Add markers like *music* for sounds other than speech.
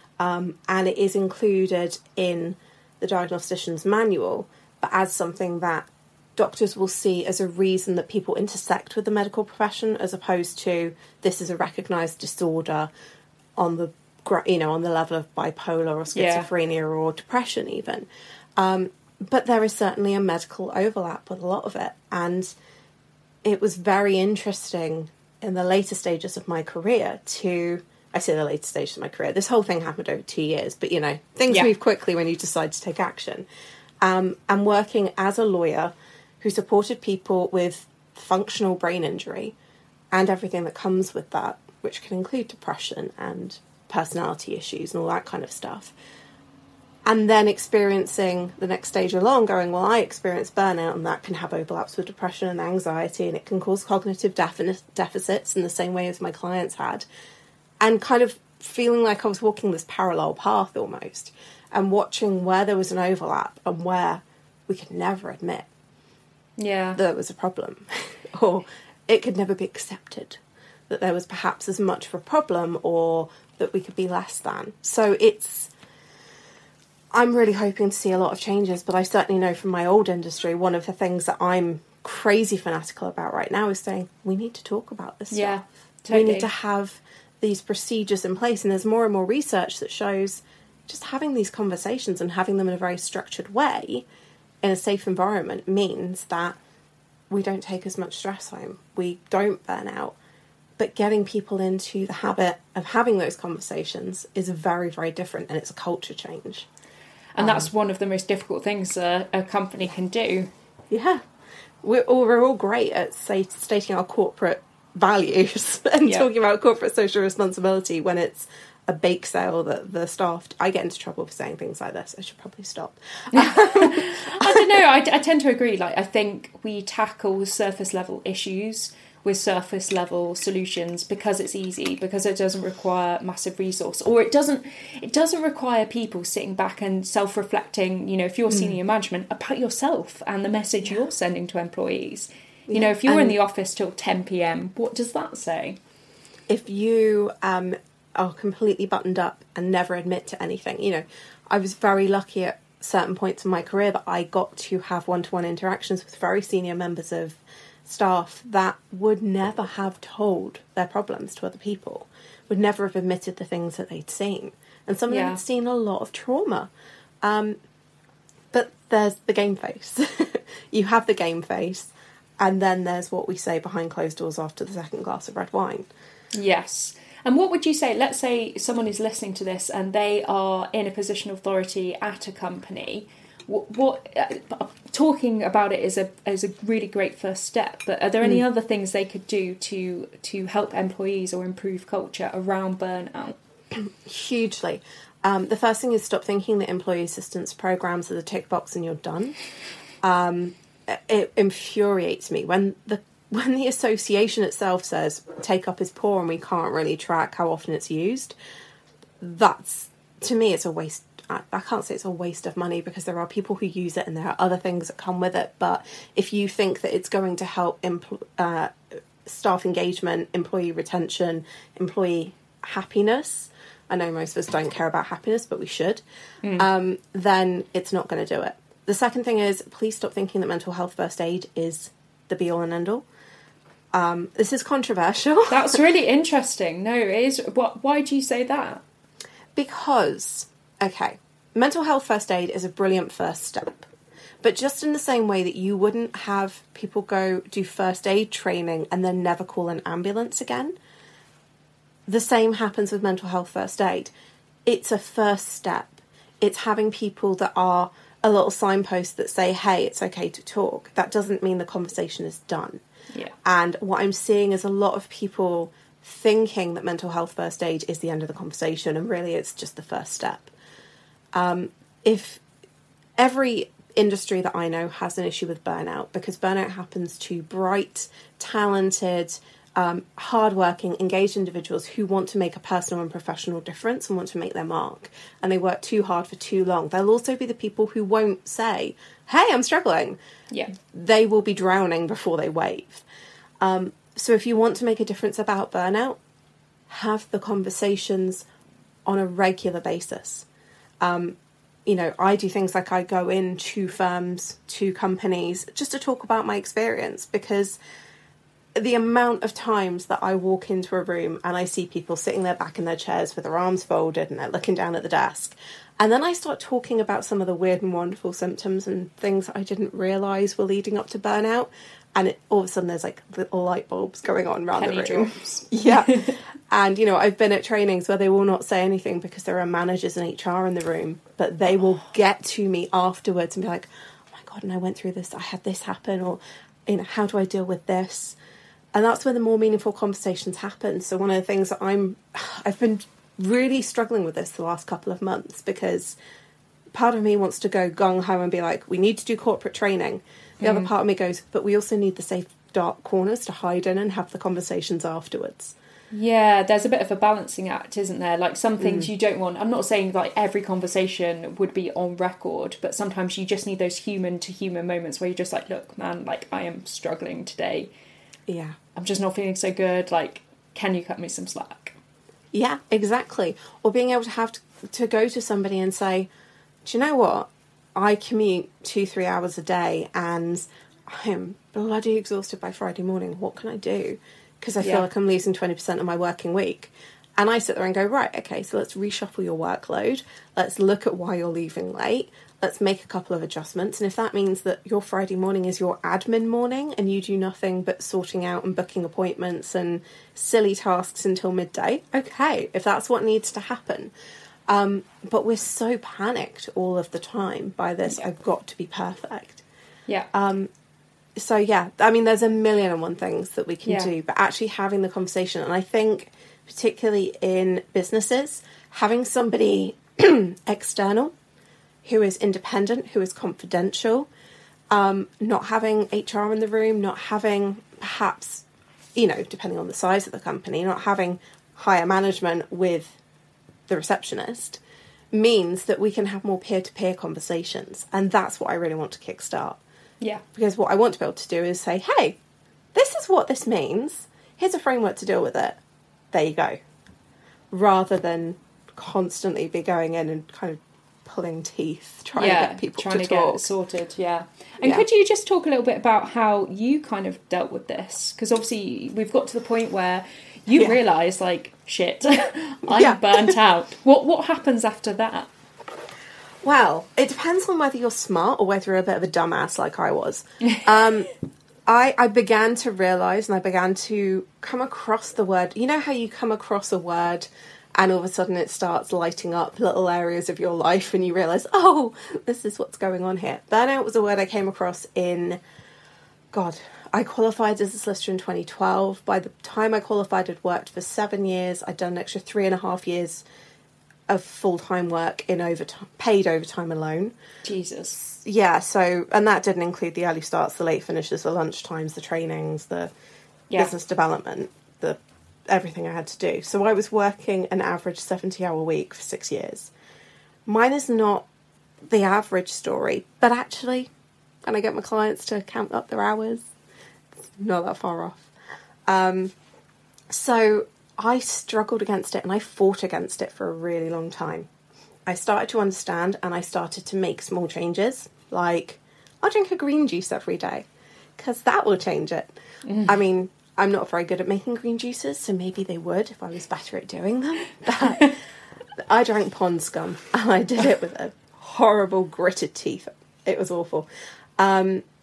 um, and it is included in the diagnostician's manual, but as something that doctors will see as a reason that people intersect with the medical profession, as opposed to this is a recognized disorder on the you know, on the level of bipolar or Yeah. schizophrenia or depression, even. Um, but there is certainly a medical overlap with a lot of it. And it was very interesting in the later stages of my career to. I say the later stages of my career. This whole thing happened over two years, but you know, things Yeah. move quickly when you decide to take action. Um, and working as a lawyer who supported people with functional brain injury and everything that comes with that, which can include depression and personality issues and all that kind of stuff. And then experiencing the next stage along, going, Well, I experienced burnout, and that can have overlaps with depression and anxiety, and it can cause cognitive defi- deficits in the same way as my clients had. And kind of feeling like I was walking this parallel path almost, and watching where there was an overlap and where we could never admit Yeah. there was a problem, *laughs* or it could never be accepted that there was perhaps as much of a problem, or that we could be less than. So it's. I'm really hoping to see a lot of changes, but I certainly know from my old industry, one of the things that I'm crazy fanatical about right now is saying we need to talk about this Yeah, stuff. We need to have these procedures in place, and there's more and more research that shows just having these conversations and having them in a very structured way in a safe environment means that we don't take as much stress home, we don't burn out. But getting people into the habit of having those conversations is very, very different, and it's a culture change. And that's um, one of the most difficult things a, a company can do. Yeah, we're all, we're all great at say, stating our corporate values *laughs* and Yeah. talking about corporate social responsibility when it's a bake sale that the staff. I get into trouble for saying things like this. I should probably stop. *laughs* *laughs* I don't know. I, I tend to agree. Like, I think we tackle surface level issues with surface level solutions because it's easy, because it doesn't require massive resource, or it doesn't. It doesn't require people sitting back and self reflecting. You know, if you're senior management about yourself and the message you're sending to employees. You know, if you're in the office till ten p.m., what does that say? if you um, are completely buttoned up and never admit to anything, you know, I was very lucky at certain points in my career that I got to have one to one interactions with very senior members of staff that would never have told their problems to other people, would never have admitted the things that they'd seen. And some of them had seen a lot of trauma. Um, but there's the game face. *laughs* you have the game face, and then there's what we say behind closed doors after the second glass of red wine. Yes. And what would you say? Let's say someone is listening to this and they are in a position of authority at a company. What, what uh, talking about it is a is a really great first step. But are there any other things they could do to to help employees or improve culture around burnout? *clears throat* hugely. Um, the first thing is stop thinking that employee assistance programs are the tick box and you're done. Um, it infuriates me when the *laughs* when the association itself says take up is poor and we can't really track how often it's used. That's to me, it's a waste. I I can't say it's a waste of money because there are people who use it and there are other things that come with it. But if you think that it's going to help empl- uh, staff engagement, employee retention, employee happiness, I know most of us don't care about happiness, but we should, um, then it's not going to do it. The second thing is please stop thinking that mental health first aid is the be all and end all. Um, this is controversial. That's really *laughs* interesting. No, it is. What? Why do you say that? Because, okay, mental health first aid is a brilliant first step. But just in the same way that you wouldn't have people go do first aid training and then never call an ambulance again, the same happens with mental health first aid. It's a first step. It's having people that are a little signpost that say, hey, it's okay to talk. That doesn't mean the conversation is done. Yeah. And what I'm seeing is a lot of people thinking that mental health first aid is the end of the conversation, and really it's just the first step. Um, if every industry that I know has an issue with burnout, because burnout happens to bright, talented, um, hardworking, engaged individuals who want to make a personal and professional difference and want to make their mark, and they work too hard for too long. There'll also be the people who won't say, "Hey, I'm struggling." Yeah. they will be drowning before they wave. Um, so if you want to make a difference about burnout, have the conversations on a regular basis. Um, you know, I do things like I go in to firms, to companies, just to talk about my experience because the amount of times that I walk into a room and I see people sitting there back in their chairs with their arms folded and they're looking down at the desk. And then I start talking about some of the weird and wonderful symptoms and things I didn't realise were leading up to burnout. And it, all of a sudden, there's like little light bulbs going on around Penny the room. drops. *laughs* Yeah. *laughs* and, you know, I've been at trainings where they will not say anything because there are managers and HR in the room, but they will oh. get to me afterwards and be like, oh my God, and I went through this, I had this happen, or, you know, how do I deal with this? And that's where the more meaningful conversations happen. So, one of the things that I'm, *sighs* I've been really struggling with this the last couple of months because part of me wants to go gung ho and be like, we need to do corporate training. The other mm. part of me goes, but we also need the safe dark corners to hide in and have the conversations afterwards. Yeah, there's a bit of a balancing act, isn't there? Like some Mm. things you don't want. I'm not saying like every conversation would be on record, but sometimes you just need those human to human moments where you're just like, look, man, like I am struggling today. Yeah. I'm just not feeling so good. Like, can you cut me some slack? Yeah, exactly. Or being able to have to, to go to somebody and say, do you know what? I commute two, three hours a day and I am bloody exhausted by Friday morning. What can I do? Because I feel Yeah. like I'm losing 20% of my working week. And I sit there and go, right, okay, so let's reshuffle your workload. Let's look at why you're leaving late. Let's make a couple of adjustments. And if that means that your Friday morning is your admin morning and you do nothing but sorting out and booking appointments and silly tasks until midday, okay, if that's what needs to happen. Um, but we're so panicked all of the time by this, I've got to be perfect Yeah. So yeah, I mean, there's a million and one things that we can Yeah. do, but actually having the conversation, and I think particularly in businesses, having somebody *clears throat* external who is independent, who is confidential, um, not having HR in the room, not having perhaps, you know, depending on the size of the company, not having higher management with the receptionist means that we can have more peer to peer conversations, and that's what I really want to kickstart yeah. because what I want to be able to do is say, hey, this is what this means. Here's a framework to deal with it. There you go. Rather than constantly be going in and kind of pulling teeth, trying yeah. to get people trying to, to, get talk. it sorted. Yeah. And Yeah. could you just talk a little bit about how you kind of dealt with this? Because obviously we've got to the point where you Yeah. realise, like, shit, *laughs* I'm burnt out. What what happens after that? Well, it depends on whether you're smart or whether you're a bit of a dumbass like I was. *laughs* Um, I, I began to realize and I began to come across the word. You know how you come across a word and all of a sudden it starts lighting up little areas of your life and you realize, oh, this is what's going on here. Burnout was a word I came across in, God, I qualified as a solicitor in 2012. By the time I qualified, I'd worked for seven years. I'd done an extra three and a half years of full time work in overtime, paid overtime alone. Jesus. Yeah, so and that didn't include the early starts, the late finishes, the lunch times, the trainings, the Yeah. business development, the everything I had to do. So I was working an average seventy hour week for six years. Mine is not the average story, but actually, when I get my clients to count up their hours, it's not that far off. Um, so I struggled against it and I fought against it for a really long time. I started to understand and I started to make small changes, like I'll drink a green juice every day because that will change it. I mean, I'm not very good at making green juices, so maybe they would if I was better at doing them. *laughs* But I drank pond scum and I did it with a horrible gritted teeth. It was awful. Um,